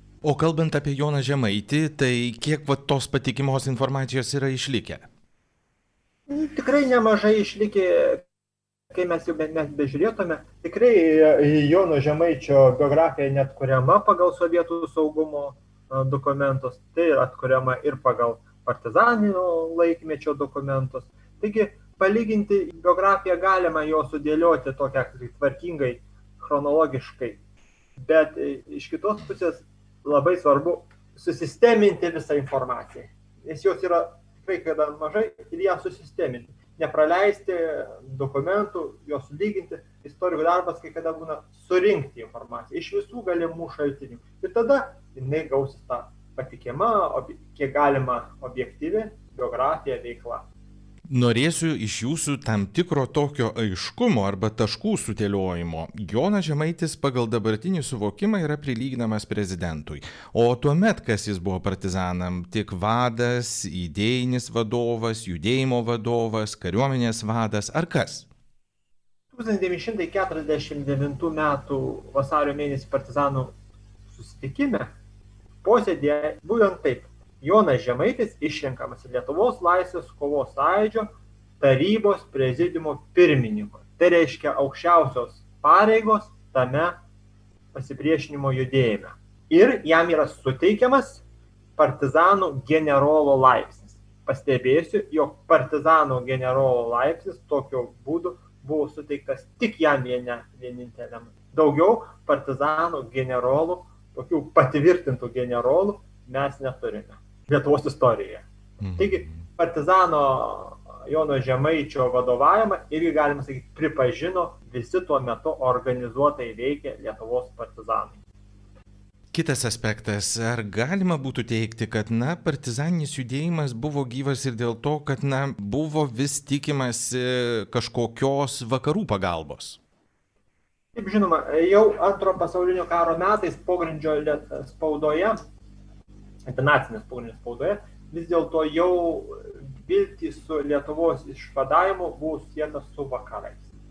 O kalbant apie Joną Žemaitį, tai kiek va, tos patikimos informacijos yra išlikę? Tikrai nemažai išlikę, kai mes jau mes bežiūrėtume, tikrai Jono Žemaičio biografija net kuriama pagal sovietų saugumo dokumentus, tai atkuriama ir pagal partizaninio laikmečio dokumentus. Taigi, palyginti biografiją galima jo sudėlioti tokią tvarkingai, chronologiškai, bet iš kitos pusės labai svarbu susisteminti visą informaciją, nes jos yra tikrai kada mažai ir ją susisteminti. Nepraleisti dokumentų, juos lyginti. Istorikų darbas kai kada būna surinkti informaciją iš visų galimų šaltinių. Ir tada jinai gausis tą patikima, kiek galima objektyvi biografija veikla norėsiu iš jūsų tam tikro tokio aiškumo arba taškų sudėliojimo. Jonas Žemaitis pagal dabartinį suvokimą yra prilyginamas prezidentui. O tuomet, kas jis buvo partizanam, tik vadas, idėjinis vadovas, judėjimo vadovas, kariuomenės vadas ar kas? 1949 m. vasario mėnesį partizanų susitikime posėdėje būtent taip. Jonas Žemaitis išrenkamas Lietuvos laisvės kovos sąjūdžio tarybos prezidiumo pirmininko. Tai reiškia aukščiausios pareigos tame pasipriešinimo judėjime. Ir jam yra suteikiamas partizanų generolo laipsnis. Pastebėsiu, jog partizanų generolo laipsnis tokiu būdu buvo suteiktas tik jam viena, vieninteliam. Daugiau partizanų generolų, tokių patvirtintų generolų mes neturime Lietuvos istorijoje. Mhm. Taigi partizano Jono Žemaičio vadovavimą irgi galima sakyti pripažino visi tuo metu organizuotai veikę Lietuvos partizanai. Kitas aspektas, ar galima būtų teikti, kad, na, partizaninis judėjimas buvo gyvas ir dėl to, kad, na, buvo vis tikimasi kažkokios vakarų pagalbos? Taip žinoma, jau antro pasaulinio karo metais pogrindžio spaudoje, internacinės pogrindžio spaudoje, vis dėlto jau viltys su Lietuvos išvadavimu buvo sietas su vakarais.